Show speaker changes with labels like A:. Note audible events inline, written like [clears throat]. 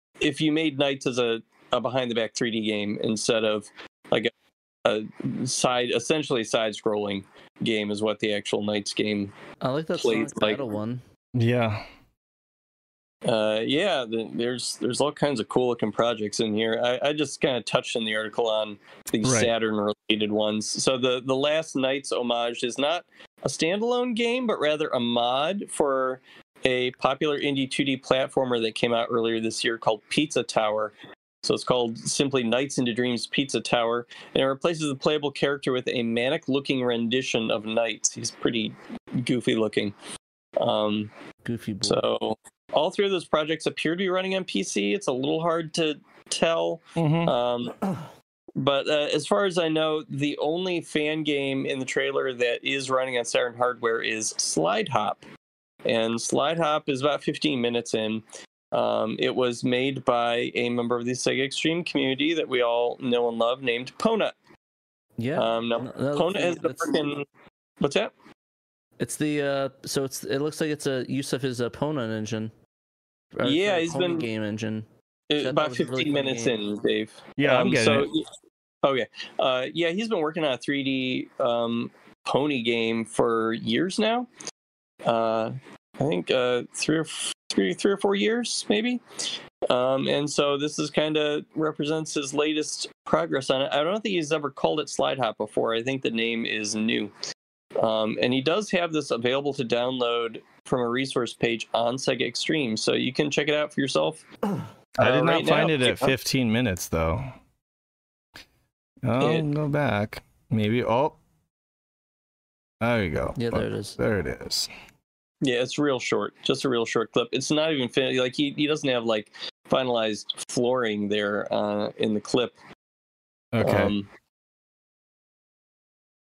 A: if you made Nights as a, a behind the back 3D game instead of like a, a side, essentially side scrolling game, is what the actual Nights game.
B: I like that
A: Plays
B: Sonic
A: like-
B: Battle one.
C: Yeah.
A: Uh, yeah, the, there's there's all kinds of cool looking projects in here. I, I just kind of touched in the article on the
C: Right.
A: Saturn related ones. So the the last Nights homage is not a standalone game, but rather a mod for a popular indie 2D platformer that came out earlier this year called Pizza Tower. So it's called simply Nights into Dreams Pizza Tower, and it replaces the playable character with a manic-looking rendition of Nights. He's pretty goofy looking. Um,
B: Goofy boy.
A: so all three of those projects appear to be running on PC. It's a little hard to tell.
C: Mm-hmm.
A: Um, but uh, as far as I know, the only fan game in the trailer that is running on Saturn hardware is Slide Hop. And Slide Hop is about 15 minutes in. Um, it was made by a member of the Sega Extreme community that we all know and love named Pona.
B: yeah.
A: Um, now, Pona been
B: that's-
A: working. What's that?
B: It's the uh, so it's it looks like it's a use of his opponent engine.
A: Yeah, he's been-
B: game engine. That
A: about 15
B: really
A: minutes in, Dave.
C: Yeah, I'm
A: Um,
C: getting
A: so,
C: it.
A: Okay. Uh, yeah, he's been working on a 3D um, pony game for years now. Uh, I think uh, three or three, three or four years, maybe. Um, and so this is kind of represents his latest progress on it. I don't think he's ever called it Slide Hop before. I think the name is new. Um, and he does have this available to download from a resource page on Sega Extreme, so you can check it out for yourself. [clears throat]
C: I
A: Uh,
C: did not
A: right
C: find
A: now-
C: it at 15 minutes though. I'll
A: It-
C: go back. Maybe. Oh, there you go.
B: Yeah,
C: Oh,
B: there it is.
C: There it is.
A: Yeah, it's real short, just a real short clip. It's not even fin- like he he doesn't have like finalized flooring there uh, in the clip.
C: Okay.
A: Um,